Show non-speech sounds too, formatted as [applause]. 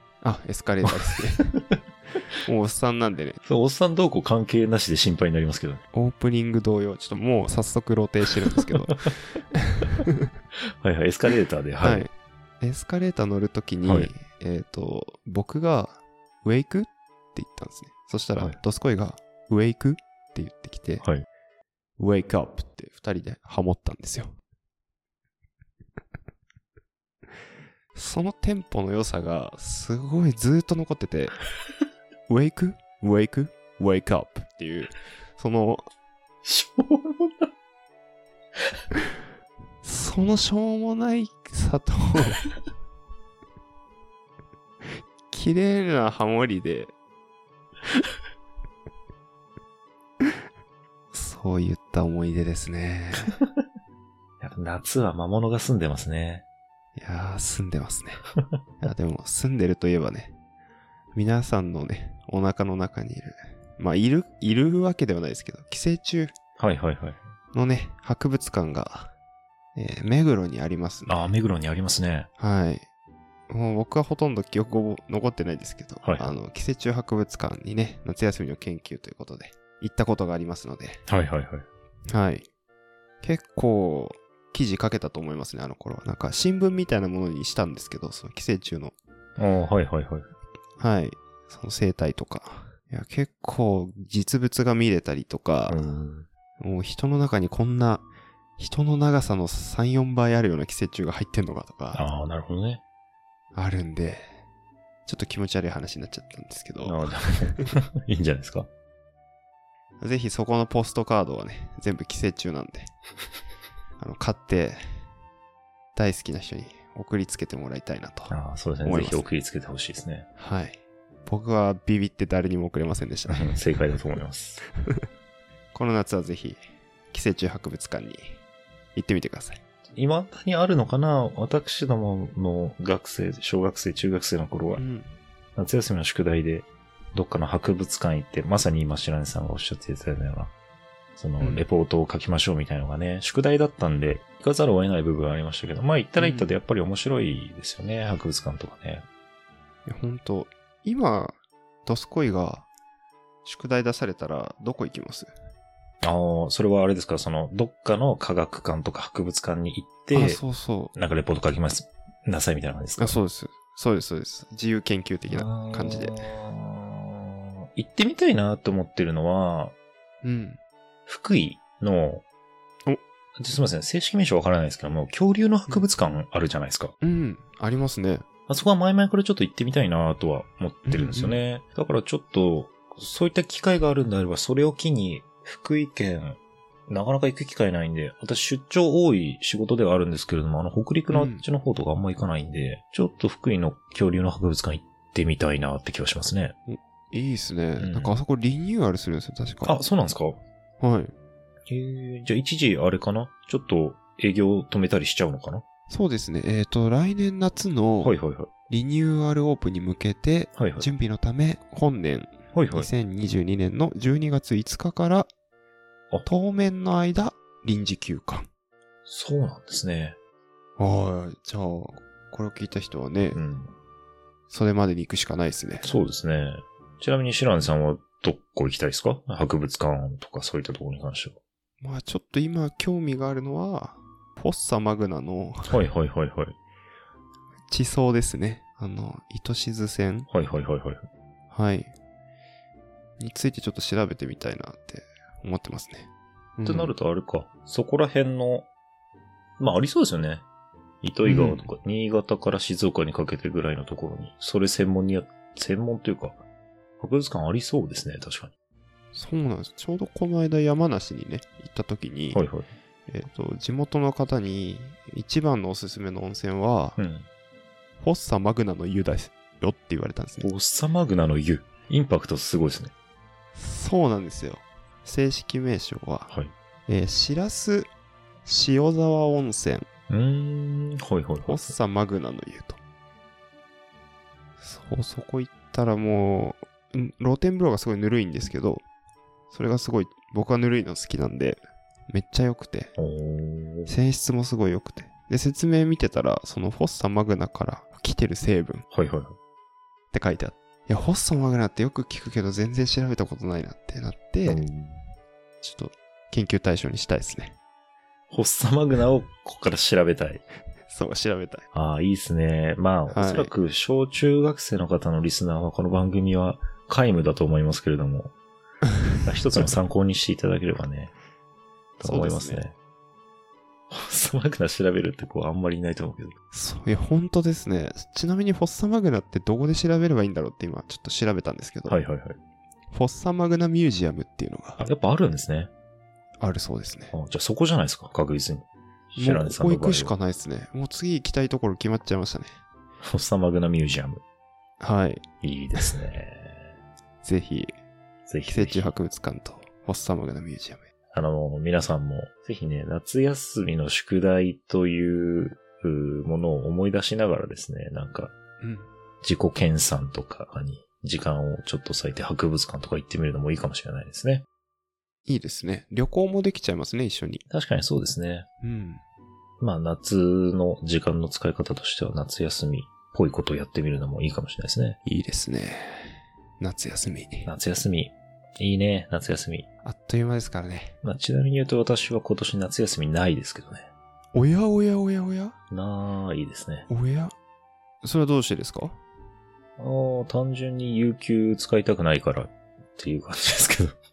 あ、エスカレーターですね。もうおっさんなんでね、そう、おっさんどうこう関係なしで心配になりますけど。オープニング同様、ちょっともう早速露呈してるんですけど、はいはい、エスカレーターで、はい。はいエスカレーター乗るときに、はいえっ、と、僕が、ウェイクって言ったんですね。そしたら、はいドスコイが、ウェイクって言ってきて、はい。ウェイクアップって二人でハモったんですよ。そのテンポの良さがすごいずーっと残って [laughs] て、ウェイク、ウェイク、ウェイクアップっていう、その、しょうもないそのしょうもないさ [laughs] と、綺麗なハモリで、そういった思い出ですね。 [laughs] やっぱ夏は魔物が住んでますね。いやー、住んでますね。いやでも、住んでるといえばね、皆さんのね、お腹の中にいる、まあ、いる、いるわけではないですけど、寄生虫はいはいはい。のね、博物館が、えー目黒にありますね。ああ、目黒にありますね。はい。もう僕はほとんど記憶を残ってないですけど、はいあの、寄生虫博物館にね、夏休みの研究ということで、行ったことがありますので、はいはいはい。はい。結構、記事書けたと思いますね、あの頃は。なんか、新聞みたいなものにしたんですけど、その寄生虫のああ、はいはいはい。はい。その生態とか。いや、結構実物が見れたりとか、うんもう人の中にこんな、人の長さの3、4倍あるような寄生虫が入ってんのかとか、ああ、なるほどね。あるんで、ちょっと気持ち悪い話になっちゃったんですけあど、あ、でも [laughs] いいんじゃないですか。ぜひそこのポストカードはね、全部寄生虫なん [laughs] で、あの、買って、大好きな人に送りつけてもらいたいなと。ああ、そうですね。思いぜますひ送りつけてほしいですね。はい。僕はビビって誰にも送れませんでしたね。うん正解だと思い [laughs] ます。この夏はぜひ、寄生虫博物館に行ってみてください。未だにあるのかな私どもの学生、小学生、中学生の頃は、ん。夏休みの宿題で、どっかの博物館行って、まさに今白根さんがおっしゃっていたような、そうの、んレポートを書きましょうみたいなのがね、宿題だったんで、行かざるを得ない部分はありましたけど、まあ行ったら行ったでやっぱり面白いですよね、博物館とかね。いや、ほんと、今、ドスコイが、宿題出されたら、どこ行きますあの、それはあれですか、その、どっかの科学館とか博物館に行っあ、て、そうそなんかレポート書きます、なさいみたいな感じですう。かあ、そうです。そうです、そうです。自由研究的な感じであ。ー。行ってみたいなと思ってるのは、うん。福井の、すみません、正式名称わからないですけども、恐竜の博物館あるじゃないですか。うん。ありますね。あそこは前々からちょっと行ってみたいなとは思ってるんですよね。だからちょっと、そういった機会があるんであれば、それを機に、福井県、なかなか行く機会ないんで、私出張多い仕事ではあるんですけれども、あの、北陸のあっちの方とかあんま行かないんで、ちょっと福井の恐竜の博物館行ってみたいなって気はしますね。いいっすね。んなんかあそこリニューアルするんですよ、確か。あ、そうなんですかあ、はい。えー、じゃあ一時あれかなちょっと営業を止めたりしちゃうのかなそうですね。えっ、と、来年夏はのいはいはい。リニューアルオープンに向けて、はいはい。準備のため、本年、はいはい。 2022年の12月5日からあ、当面の間、臨時休館。そうなんですね。はい。じゃあ、これを聞いた人はね、うん。それまでに行くしかないですね。そうですね。ちなみに白根さんはどこ行きたいですか博物館とかそういったところに関してまあ、ちょっと今、興味があるのは、フォッサマグナのは。はいはいはいはい。地層ですね。あの、糸静線。はいはいはいはい。はい。についてちょっと調べてみたいなって思ってますね。うんってなるとあれか。そこら辺の、まあありそうですよね。糸魚川とか、新潟から静岡にかけてぐらいのところに、それ専門にや、専門というか、博物館ありそうですね、確かそうなんです。ちょうどこの間山梨にね、行った時に、に。はいはい。えっ、と、地元の方に一番のおすすめの温泉は、うん。フォッサマグナの湯ですよって言われたんですね。ボッサマグナの湯。インパクトすごいですね。そうなんですよ。正式名称は、はい。えー、しらす塩沢温泉、うーん、はいはいフォッはサマグナの湯とそう、そこ行ったらもう、ん露天風呂がすごいぬるいんですけど、それがすごい、僕はぬるいの好きなんで、めっちゃ良くて、おー泉質もすごい良くて。で、説明見てたら、そのフォッサマグナから来てる成分っはいはい。て書いてあって、いや、フォッサマグナってよく聞くけど、全然調べたことないなってなって、うんちょっと研究対象にしたいですね。 [laughs] ホッサマグナをここから調べたい。そう、調べたい。ああ、いいですね。まあ、はいおそらく小中学生の方のリスナーはこの番組は皆無だと思いますけれ [laughs] ども、一つの参考にしていただければね、と思いますそうですね。ホッサマグナ調べるってこうあんまりいないと思うけど。そう、いや、本当ですね。ちなみにフォッサマグナってどこで調べればいいんだろうって今、ちょっと調べたんですけど、はいはいはい。フォッサマグナミュージアムっていうのがあやっぱあるんですね。あるそうですね。あじゃあそこじゃないですか、確実に。シェラもネうさこんこ行の場合はくしかないですね。もう次行きたいところ決まっちゃいましたね。ホッサマグナミュージアム。はい。いいですね。ぜひ、ぜ寄生ひぜひ虫。博物館と、フォッサマグナミュージアムへ。あの、皆さんも、ぜひね、夏休みの宿題といううーものを思い出しながらですね、なんか、うん。自己研鑽とかに時間をちょっと割いて博物館とか行ってみるのもいいかもしれないですね。いいですね。旅行もできちゃいますね、一緒に。確かにそうですね。うん。まあ、夏の時間の使い方としては、夏休みっぽいことをやってみるのもいいかもしれないですね。いいですね。夏休みに。夏休み。いいね、夏休み。あっという間ですからね。まあ、ちなみに言うと私は今年夏休みないですけどね。おやおやおやおやないですね。おやそれはどうしてですかああ、単純に有給使いたくないからっていう感じですけど。